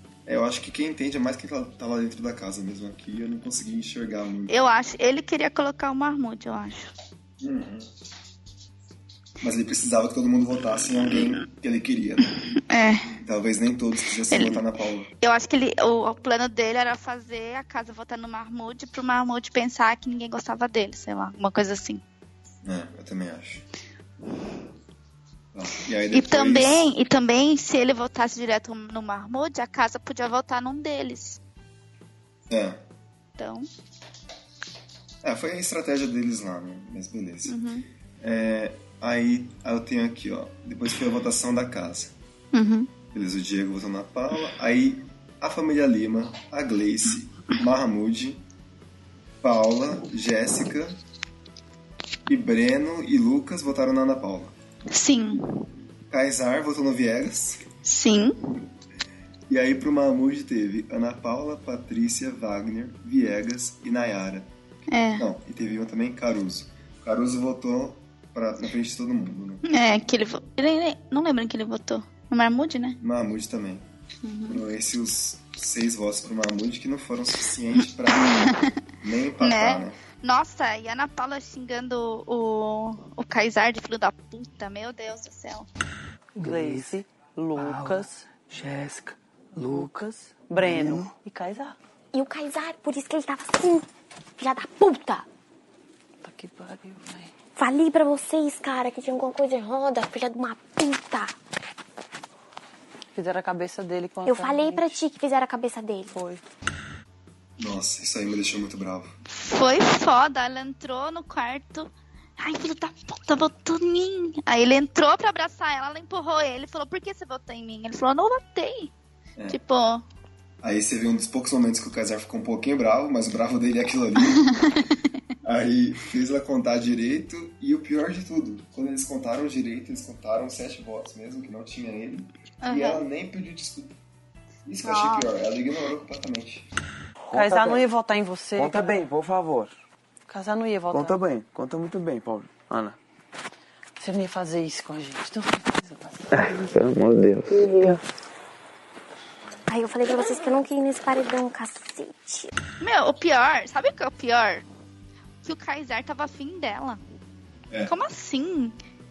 É, Eu acho que quem entende é mais quem tá tá lá dentro da casa mesmo aqui, eu não consegui enxergar muito. Eu acho, ele queria colocar o Marmude, eu acho. Uhum. Mas ele precisava que todo mundo votasse em alguém que ele queria, né? É. Talvez nem todos quisessem Ele- votar na Paula. Eu acho que ele, o, o plano dele era fazer a casa votar no Marmude pro Marmude pensar que ninguém gostava dele, sei lá, uma coisa assim. É, eu também acho. Bom, e aí E depois, também, e também, se ele voltasse direto no Marmude, a casa podia voltar num deles. É, Então, é, foi a estratégia deles lá, né? Mas beleza. uhum. É, aí, aí eu tenho aqui, ó. Depois foi a votação da casa. Uhum. Beleza, o Diego votou na Paula. Aí a família Lima, a Gleice, Mahmoud, Paula, Jéssica e Breno e Lucas votaram na Ana Paula. sim, Kaysar votou no Viegas. sim, E aí pro Mahmoud teve Ana Paula, Patrícia, Wagner, Viegas e Nayara. é, Não, e teve um também, Caruso. Caruso votou pra, na frente de todo mundo, né? é que ele, vo- ele, ele- não lembro em que ele votou, no Marmude, né? Mahmoud também. Foram esses os seis votos pro Mahmoud que não foram suficientes pra nem empatar, né? Né? Nossa, e a Ana Paula xingando o, o Kaysar de filho da puta, meu Deus do céu. Gleice, Lucas, Jéssica, Lucas, Breno e Kaysar. E o Kaysar, por isso que ele tava assim, filha da puta. Puta que pariu, velho. Falei pra vocês, cara, que tinha alguma coisa errada, filha de uma puta. Fizeram a cabeça dele com a Eu cara falei de- pra ti que fizeram a cabeça dele. Foi. Nossa, isso aí me deixou muito bravo. Foi foda, ela entrou no quarto. Ai, filho da puta, votou em mim. Aí ele entrou pra abraçar ela, ela empurrou ele e falou: Por que você votou em mim? Ele falou: Não votei. É. Tipo, Aí você vê um dos poucos momentos que o Kaysar ficou um pouquinho bravo, mas o bravo dele é aquilo ali. aí fez ela contar direito, e o pior de tudo, quando eles contaram direito, eles contaram sete votos mesmo, que não tinha ele, Aham. e ela nem pediu desculpa. Isso que eu Nossa. achei pior, ela ignorou completamente. Kaysar bem. não ia votar em você. Conta bem, por favor. Kaysar não ia votar. Conta bem, conta muito bem, Paulo. Ana. Você não ia fazer isso com a gente. Então, Não precisa fazer. Pelo amor de Deus. Aí eu falei pra vocês que eu não queria ir nesse paredão, cacete. meu, o pior, sabe o que é o pior? Que o Kaysar tava afim dela. É. Como assim?